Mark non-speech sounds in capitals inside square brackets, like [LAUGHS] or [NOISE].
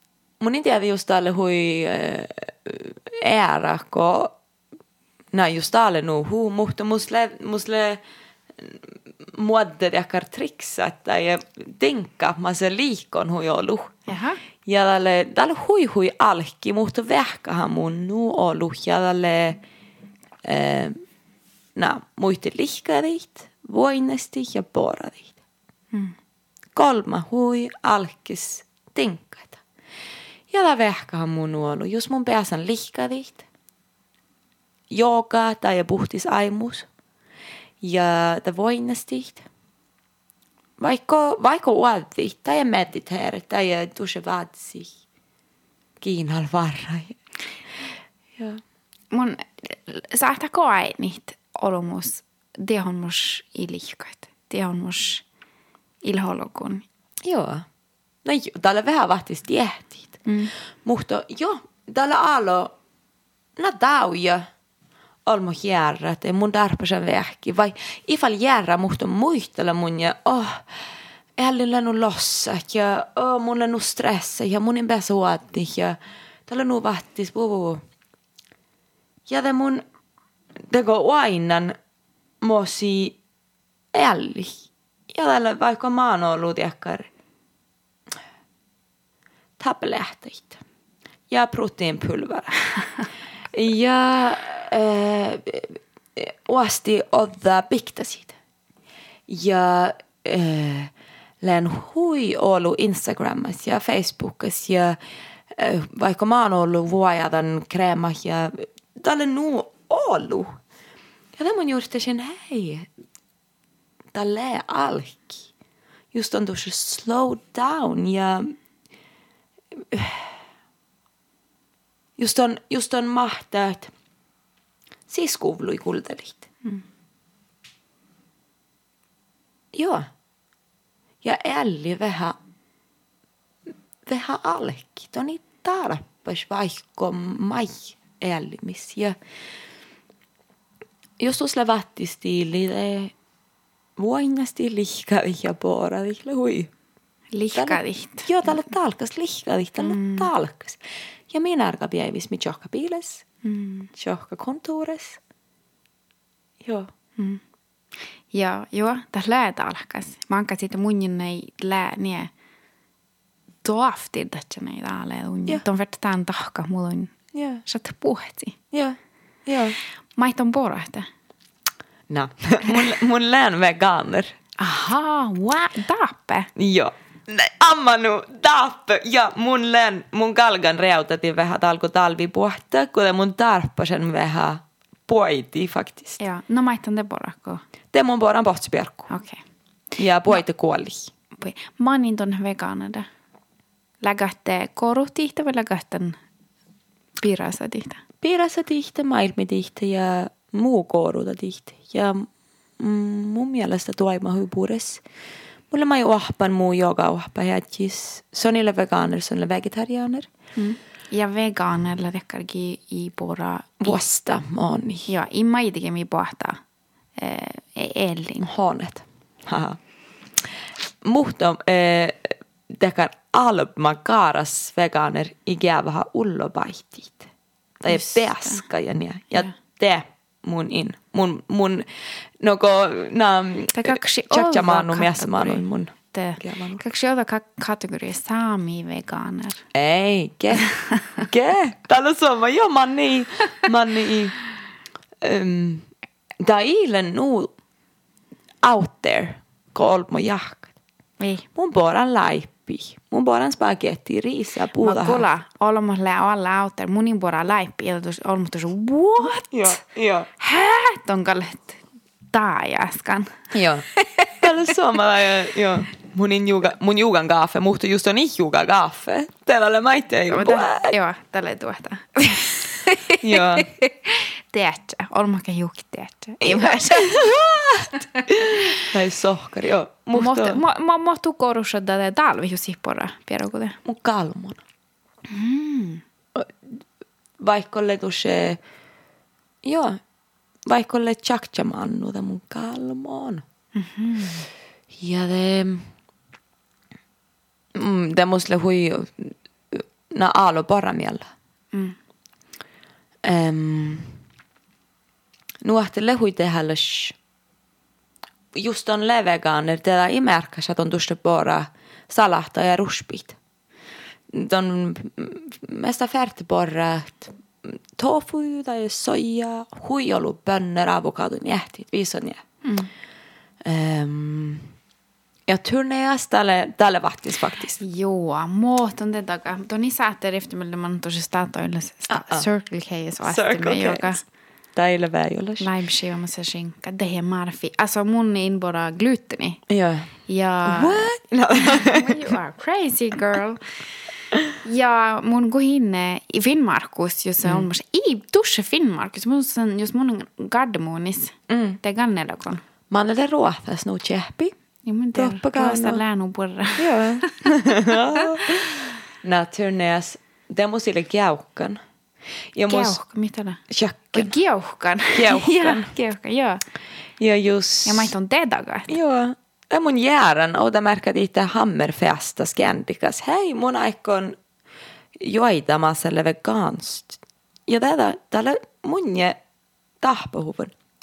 mun en tiedä just tälle hui eh, ära, kun نايستعلن هو مهت مسلä, مسلä muoddet jakar triksata ja dinkkaamassa liikon huijolu. Ja tälle, tälle hui hui alki, mutta vähkähän mun nu olu ja tälle, äh, eh, na, muisti lihkarit, voinesti ja porarit. Hmm. Kolma hui alkis dinkkaita. Ja tälle vähkähän mun nu olu, jos mun pääsen lihkarit, jooga tai puhtis aimus ja tämä voinnestit. Vaikka, vaikka uudit tai mediteer tai tuossa vaatsi kiinal varra. Ja. Mun saattaa koe niitä olomus. Det on mus ilihkait. Det on mus ilholokun. Joo. No täällä vähän vahtis tiehtit. Mm. Mutta joo, täällä alo, no tauja, olmo järra, että mun tarpeesen vähki. Vai ifall järra muhto muistella mun ja oh, älin lennu lossa ja oh, mun lennu stressa ja mun pääse uotti ja täällä nu vahtis puhu. Ja te mun teko uainan mosi älli. Ja täällä vaikka mä oon ollut jäkkar tabletter ja proteinpulver. [LAUGHS] ja äh, osti ottaa piktasit. Ja äh, län hui ollut Instagramissa ja Facebookissa ja äh, vaikka mä oon ollut vuojadan kreema ja tälle nu ollut. Ja tämä on just sen hei, tälle alki. Just on tuossa slow down ja just on, just on mahtaa, että kuului kultelit. Mm. Joo. Ja älli vähän, vähän alki. Toni tarppas vaikka mai ällimis. Ja just tuossa vattistiili, voinasti lihkavi ja poravi, hui. Lihkadit. Joo, tällä talkas, lihkadit, tällä mm. talkas. Ja minä arka päivis mit johka piiles, Mm. johka kontoures. Joo. Ja joo, tässä läätä alkas. Mä anka siitä munnin nei lää nie toafti että nei täällä unni. Joo. Ton verta tän tahka mulla on Joo. sat puhti. Joo. Joo. Maiton porahte. No, [LAUGHS] mun, mun län veganer. Aha, wow, tappe. Joo. Nej, amma nu, tappe. Ja mun län, mun kalgan reutati vähän alku talvipuhta, kun mun tarppasen vähän poiti faktiskt. Ja, no maiton te porahko. Te mun poran pohtspierkku. Okei. Okay. Ja poite kuoli. Pui. Mä oon niin ton vegaanada. Lägätte korutihta vai lägätten pirasa tihta? Piirassa tihti, maailmi tihti ja muu kooruta tihti. Ja mm, mun mielestä toima hypuures. Mulle mä ohpan muu joka ohpa jättis. Sonille veganer, sonille vegetarianer. Mm. Ja vegaanilla tekkarki i pora. Vuosta moni. Ja, i maitikin mi pohtaa. Eh, elin. Hanet. Haha. Mutta eh, tekar alma kaaras veganer ikävä ullobaitit. Tai Just det. peska ja niin. Ja Ja. te mun in. Mun, mun, noko, na, Tai kaksi Chacha manu olla mies manu kategori. mun. eh, Kielannut. kaksi jouta kategoria saami-veganer. Eikä. Ke? Täällä on sama. Joo, mä oon niin, mä oon niin, um, tää eilen nu out there, kun mun jahkat. Ei. Mun boran laippi. Mun boran spagetti, riisiä, Mä puuta. kuulla, olemme lää alla auter, munin pora läippi, ja tos olemme tos, what? Joo, joo. Hää? Tonkalle taajaskan. Joo. [LAUGHS] Täällä on sama. ja- Joo. Mun, in juga, mun jugan kaffe, mutta just on ich juga kaffe. Täällä mä itse ei Joo, tälle tuota. Joo. Teaträ, olemme juki teaträ. Ei mä Tai sohkari, joo. Mutta mä, mä, mä tukorussa tätä talvi jo sihpora, pierokute. mun kalmon. Mm. Vaikka se, joo, vaikka tjakjamannu ta mun kalmon. Mm-hmm. Ja det, mm, det måste hui na alo bara miellä. Mm. Um, nuohti lehui tehdä just on leveganer, tätä ei märkäs, että on tuosta bara salahta ja ruspit. On mesta färdigt bara tofu tai soja, huijolu, bönner, avokadon, jähtit, viison ja. Mm. Um, ja turneas tälle, tälle vahtis faktiskt. Joo, muut on tätä. Tuon isäätte riftimelle, mä oon tosi statoille Ah, ah. Circle K ja så Circle me joka K. Täille väijollas. laimskiivamassa skinka. Det är marfi. Alltså mun in bara gluteni. Joo. Ja... What? [LAUGHS] No. you are crazy girl. Ja mun kun hinne i Finnmarkus, jos se on mm. i tuossa Finnmarkus, mun sen, jos mun on Gardemonis, mm. te kannelakon. Man är ruohtas nu tjäppi. Ja mun te no. läänu purra. Joo. Nää turneas, det [LAUGHS] [LAUGHS] måste sille kiaukkan. [LAUGHS] Ja mus Keuhka, mitä det? Oi, tjökken. Keuhkan. Keuhkan. ja, keuhkan, joo. Ja just... Ja mä on te tagat. Joo. Ja mun järän, det märker itse hammerfesta skändikas. Hei, mun aikon joitamassa veganst. Ja tätä, tällä mun je tahpahuvun.